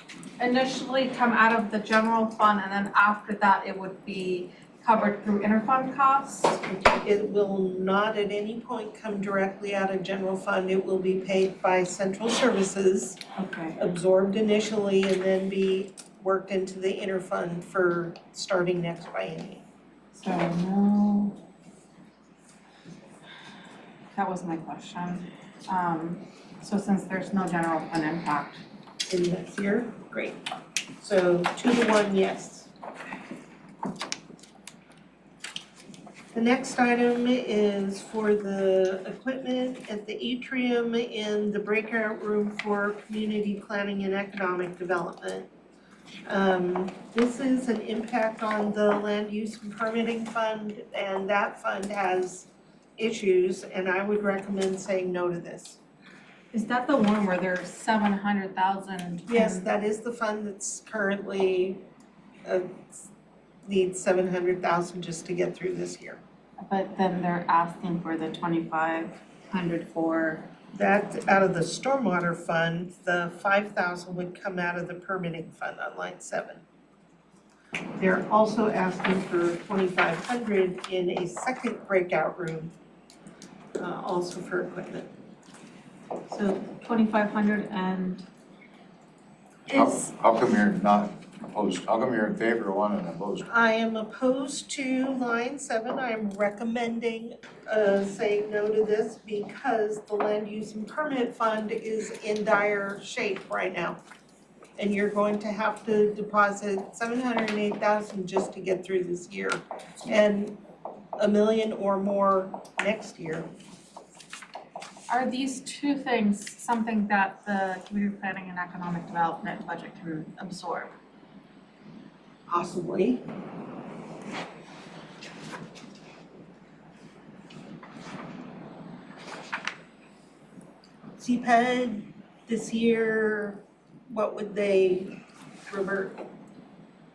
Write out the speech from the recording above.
initially come out of the general fund and then after that it would be covered through interfund costs. It will not at any point come directly out of general fund, it will be paid by central services, Okay, absorbed initially and then be worked into the inter fund for starting next biennium. so no, That was my question. Um, so since there's no general fund impact, in this year, great. So two to one, yes. The next item is for the equipment at the atrium in the breakout room for community planning and economic development. Um, this is an impact on the land use and permitting fund, and that fund has issues, and I would recommend saying no to this. is that the one where there's seven hundred thousand? Yes, that is the fund that's currently, uh, needs seven hundred thousand just to get through this year. But then they're asking for the twenty-five hundred for, That, out of the stormwater fund, the five thousand would come out of the permitting fund on line seven. They're also asking for twenty-five hundred in a second breakout room, uh, also for equipment. so twenty-five hundred and How, is, how come you're not opposed, how come you're in favor of one and opposed? I am opposed to line seven, I'm recommending uh saying no to this because the land use and permit fund is in dire shape right now. And you're going to have to deposit seven hundred and eight thousand just to get through this year and a million or more next year. are these two things something that the community planning and economic development budget can absorb? Possibly. CPED E this year, what would they revert?